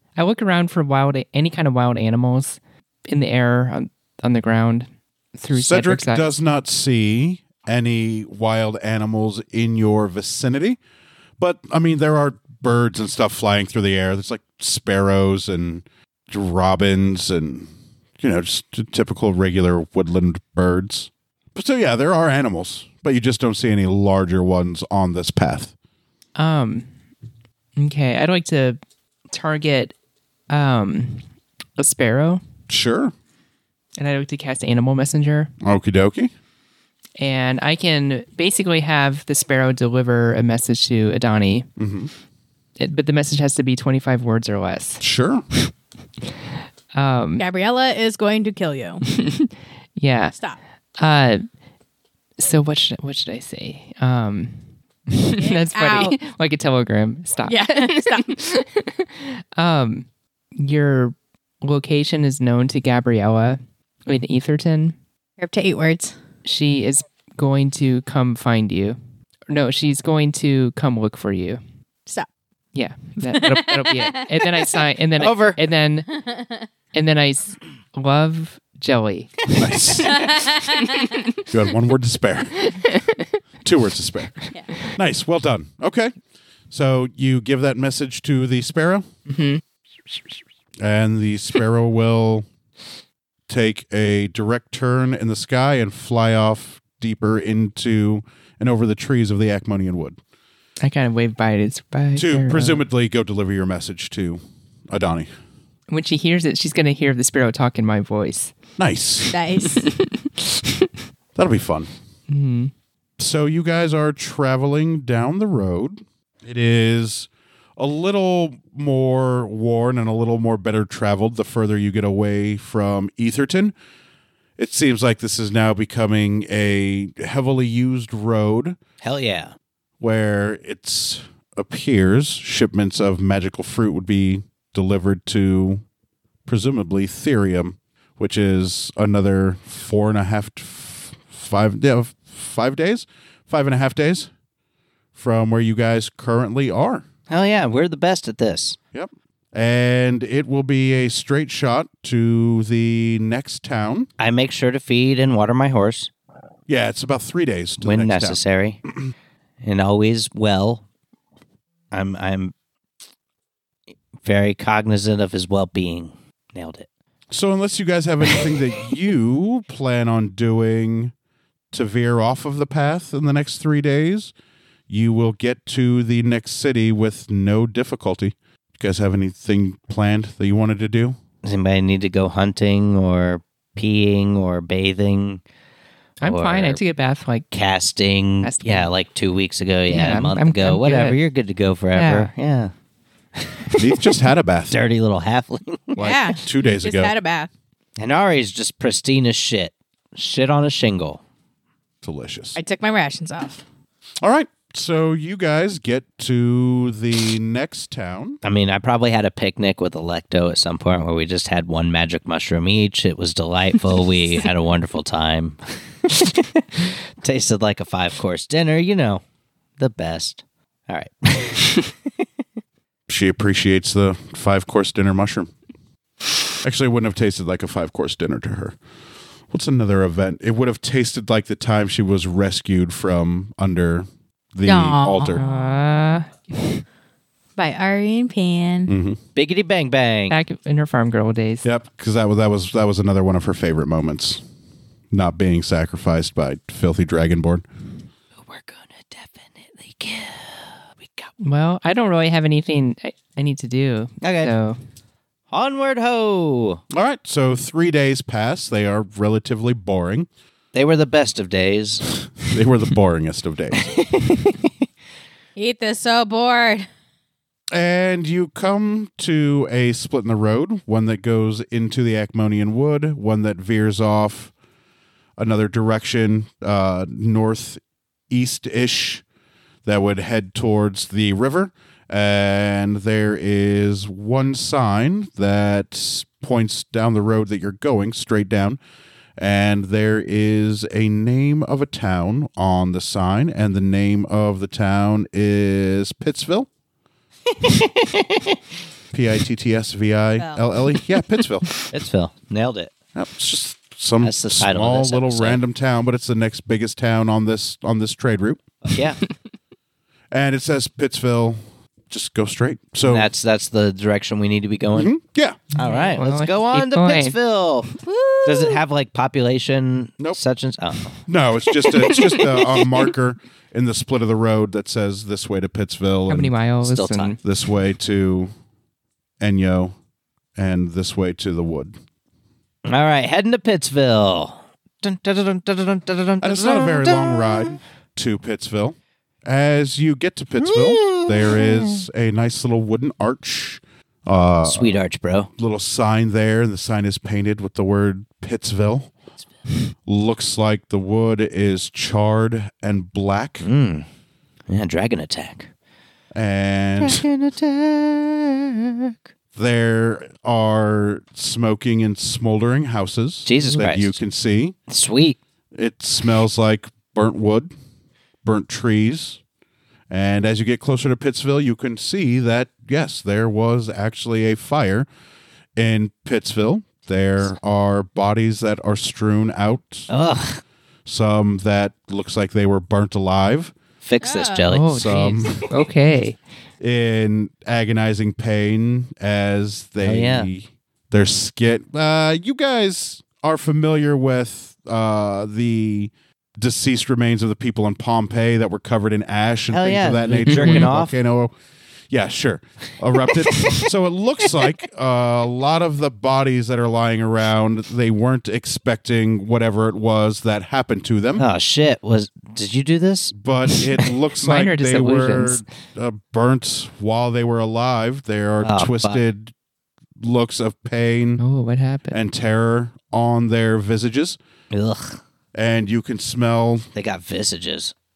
I look around for wild, any kind of wild animals in the air on on the ground through Cedric Cedric's eye. does not see any wild animals in your vicinity, but I mean, there are birds and stuff flying through the air. There's like sparrows and robins and, you know, just t- typical regular woodland birds. But so, yeah, there are animals, but you just don't see any larger ones on this path. Um, okay, I'd like to target um a sparrow, Sure. and I'd like to cast animal messenger. Okie dokie. and I can basically have the sparrow deliver a message to Adani. It, but the message has to be 25 words or less. Sure. Gabriella is going to kill you. Yeah. Stop. Uh, so what should what should I say? Um, that's funny. like a telegram. Stop. Um, Yeah. Stop. Your location is known to Gabriella in Etherton. You're up to eight words. She is going to come find you. No, she's going to come look for you. Stop. Yeah, that, that'll, that'll be it. And then I sign. And then I- Over. and then and then I s- love jelly. Nice. you had one word to spare. Two words to spare. Nice. Well done. Okay. So you give that message to the sparrow. Mm-hmm. And the sparrow will take a direct turn in the sky and fly off deeper into and over the trees of the Acmonian wood I kind of waved by it. It's by to Pharaoh. presumably go deliver your message to Adani. when she hears it, she's going to hear the sparrow talk in my voice. Nice. Nice. That'll be fun. Mm-hmm. So you guys are traveling down the road. It is a little more worn and a little more better traveled the further you get away from Etherton. It seems like this is now becoming a heavily used road Hell yeah. where it's appears shipments of magical fruit would be delivered to presumably Therium, which is another four and a half, to f- five, yeah, five days, five and a half days from where you guys currently are. Hell yeah. We're the best at this. Yep. And it will be a straight shot to the next town. I make sure to feed and water my horse Yeah, it's about three days to the when next town. necessary, and always well. I'm I'm very cognizant of his well being. Nailed it. So unless you guys have anything that you plan on doing to veer off of the path in the next three days, you will get to the next city with no difficulty. You guys have anything planned that you wanted to do? Does anybody need to go hunting or peeing or bathing, I'm fine. I Or- took a bath like casting? Casting. Yeah, like two weeks ago. Yeah, Yeah, a I'm- month I'm- ago. I'm whatever. good. You're good to go forever. Yeah. They've just had a bath Dirty little halfling. like yeah. two days Just ago. had a bath. and Ari's just pristine as shit. Shit on a shingle. Delicious. I took my rations off. All right. So you guys get to the next town. I mean, I probably had a picnic with Electo at some point where we just had one magic mushroom each. It was delightful. we had a wonderful time. Tasted like a five course dinner, you know, the best. All right. She appreciates the five course dinner mushroom. Actually, it wouldn't have tasted like a five course dinner to her. What's another event? It would have tasted like the time she was rescued from under the Aw. altar. uh, By Ari and Pan. Mm. Biggity bang bang. back in her farm girl days. Mm-hmm. Yep, because that was that was that was another one of her favorite moments, not being sacrificed by filthy dragonborn. We're going to definitely kill. We got Well, I don't really have anything I, I need to do. Okay. So Onward ho. All right, so three days pass. They are relatively boring. They were the best of days. They were the boringest of days. Eat this so bored. And you come to a split in the road, one that goes into the Acmonian Wood, one that veers off another direction, uh, northeast ish, that would head towards the river. And there is one sign that points down the road that you're going, straight down. And there is a name of a town on the sign, and the name of the town is Pittsville. P I T T S V I L L E. Yeah, Pittsville. It's Phil. Nailed it. Yep, it's just some That's the title of small this little episode. random town, but it's the next biggest town on this on this trade route. Yeah. And it says Pittsville. Just go straight. So that's that's the direction we need to be going. Mhm, yeah, All right. Mm-hmm. Well, let's let's go keep on to going. Pittsville. Does it have like population Nope. such and oh. no, it's just a, it's just a, a marker in the split of the road that says this way to Pittsville, how many and miles? Still and- time. this way to Enyo, and this way to the wood. All right, heading to Pittsville. Dun, dun, dun, dun, dun, dun, dun, dun, And it's not a very dun. long ride to Pittsville. As you get to Pittsville, there is a nice little wooden arch. Uh, Sweet arch, bro. little sign there, and the sign is painted with the word Pittsville. Looks like the wood is charred and black, Mm. Yeah, dragon attack. and Dragon attack. there are smoking and smoldering houses Jesus that Christ. you can see. Sweet. It smells like burnt wood, burnt trees, And as you get closer to Pittsville, you can see that, yes, there was actually a fire in Pittsville. There are bodies that are strewn out, Ugh. some that looks like they were burnt alive, Fix this, Jelly. Oh, Some- jeez. okay. in agonizing pain as they Oh, yeah. their skin. Uh, you guys are familiar with uh, the deceased remains of the people in Pompeii that were covered in ash and Hell things yeah, of that they're nature. Mm-hmm. jerking when the off. Volcano, yeah, sure, erupted. so it looks like uh, a lot of the bodies that are lying around they weren't expecting whatever it was that happened to them Oh shit! Was did you do this? but it looks Mine like are they were disillusions. uh, burnt while they were alive. There are Oh, fuck. twisted looks of pain Ah, Oh, what happened? and terror on their visages, Ugh. and you can smell They got visages.